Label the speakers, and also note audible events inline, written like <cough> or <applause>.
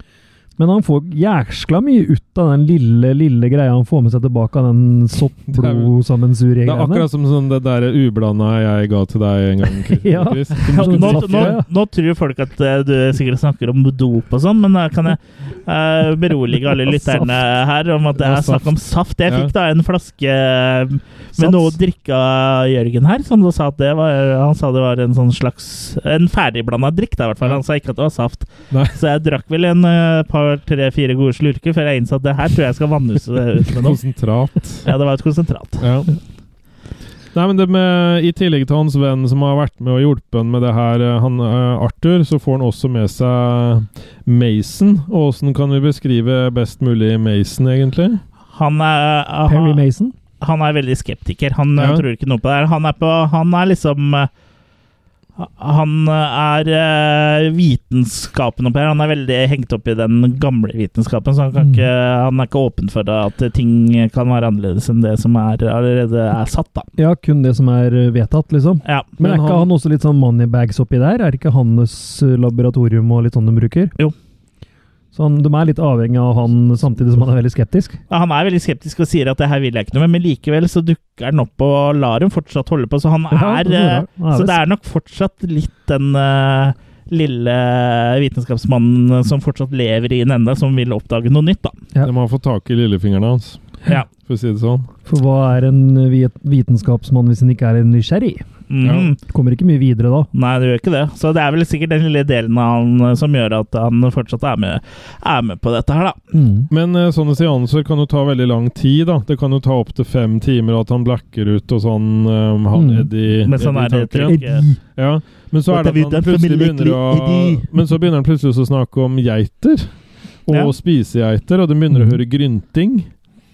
Speaker 1: Men han får jæskla mye ut av den lille, lille greia han får med seg tilbake av <laughs> den
Speaker 2: Det er
Speaker 1: soppblodsammensuriegreiene.
Speaker 2: akkurat som sånn det der ublanda jeg ga til deg en gang. Chris.
Speaker 1: <laughs> Ja.
Speaker 2: Chris.
Speaker 3: Nå,
Speaker 1: skulle
Speaker 3: nå,
Speaker 1: sagt
Speaker 3: nå,
Speaker 1: det, ja.
Speaker 3: nå tror folk at eh, du sikkert snakker om dop og sånn, men da kan jeg eh, berolige alle lytterne her om at det er
Speaker 2: Og saft.
Speaker 3: snakk om saft. Jeg
Speaker 2: Ja.
Speaker 3: fikk da en flaske eh,
Speaker 1: Sats.
Speaker 3: med noe å drikke av Jørgen her, som da sa at det var Han sa det var en sånn slags En ferdigblanda drikk, da, i hvert fall. Han sa ikke at det var saft.
Speaker 2: Nei.
Speaker 3: Så jeg drakk vel en eh, par, tre, fire gode slurker før jeg innså at det her tror jeg skal vannhuse ut med
Speaker 2: <laughs>
Speaker 3: noe.
Speaker 2: Konsentrat.
Speaker 3: Ja, det var et konsentrat.
Speaker 2: Ja. Nei, men det med, I tillegg til hans venn som har vært med og hjulpet han med det her, eh, han eh, Arthur, så får han også med seg Mason. Og åssen kan vi beskrive best mulig Mason, egentlig?
Speaker 3: Han er
Speaker 1: Perry Mason.
Speaker 3: han er veldig skeptiker. Han eh,
Speaker 2: Ja.
Speaker 3: tror ikke noe på det her. Han er, på, han er liksom eh, Han er eh, vitenskapen oppi her. Han er veldig hengt opp i den gamle vitenskapen, så han, kan
Speaker 1: Mm.
Speaker 3: ikke, han er ikke åpen for at ting kan være annerledes enn det som er, allerede er satt, da.
Speaker 1: Ja, kun det som er eh, vedtatt, liksom.
Speaker 3: Ja.
Speaker 1: Men,
Speaker 2: Men
Speaker 1: er ikke
Speaker 2: han-
Speaker 1: han, også litt sånn moneybags oppi der? Er ikke hans eh, laboratorium og litt sånn de bruker?
Speaker 3: Jo.
Speaker 1: Så han, de er litt avhengig av han samtidig som han er veldig
Speaker 2: <laughs>
Speaker 1: skeptisk?
Speaker 3: Han er veldig skeptisk og sier at det her vil jeg ikke noe med, men likevel så dukker han opp og lar dem fortsatt holde på, så han
Speaker 1: Ja,
Speaker 3: er
Speaker 1: det er
Speaker 3: eh,
Speaker 1: rart. Han er
Speaker 3: Så
Speaker 1: det.
Speaker 3: det er nok fortsatt litt den eh, lille vitenskapsmannen som fortsatt lever i den enda, som vil oppdage noe nytt, da.
Speaker 1: Ja.
Speaker 2: De har fått tak i lillefingrene hans,
Speaker 3: Ja.
Speaker 2: for å si det sånn.
Speaker 1: For hva er en vit- vitenskapsmann hvis han ikke er en nysgjerrig?
Speaker 3: Mm.
Speaker 1: Kommer ikke mye videre da.
Speaker 3: Nei, det gjør ikke det. Så det er vel sikkert den lille delen av han eh, som gjør at han fortsatt er med, er med på dette her, da.
Speaker 1: Mm.
Speaker 2: Men eh, sånne seanser kan jo ta veldig lang tid. da. Det kan jo ta opptil fem timer, og at han blacker ut og sånn um, Han
Speaker 1: Mm.
Speaker 2: Eddie
Speaker 3: Men sånn
Speaker 2: Eddie
Speaker 3: er det,
Speaker 2: Tanken.
Speaker 3: tror jeg.
Speaker 1: Eddie.
Speaker 2: Ja, Men så
Speaker 3: Og
Speaker 2: er
Speaker 3: det er
Speaker 2: det at han
Speaker 3: videre
Speaker 2: plutselig begynner å
Speaker 3: familie- Eddie.
Speaker 2: Men så begynner han plutselig også å snakke om geiter. Og
Speaker 3: Ja.
Speaker 2: spisegeiter, og de begynner å
Speaker 1: Mm.
Speaker 2: høre grynting.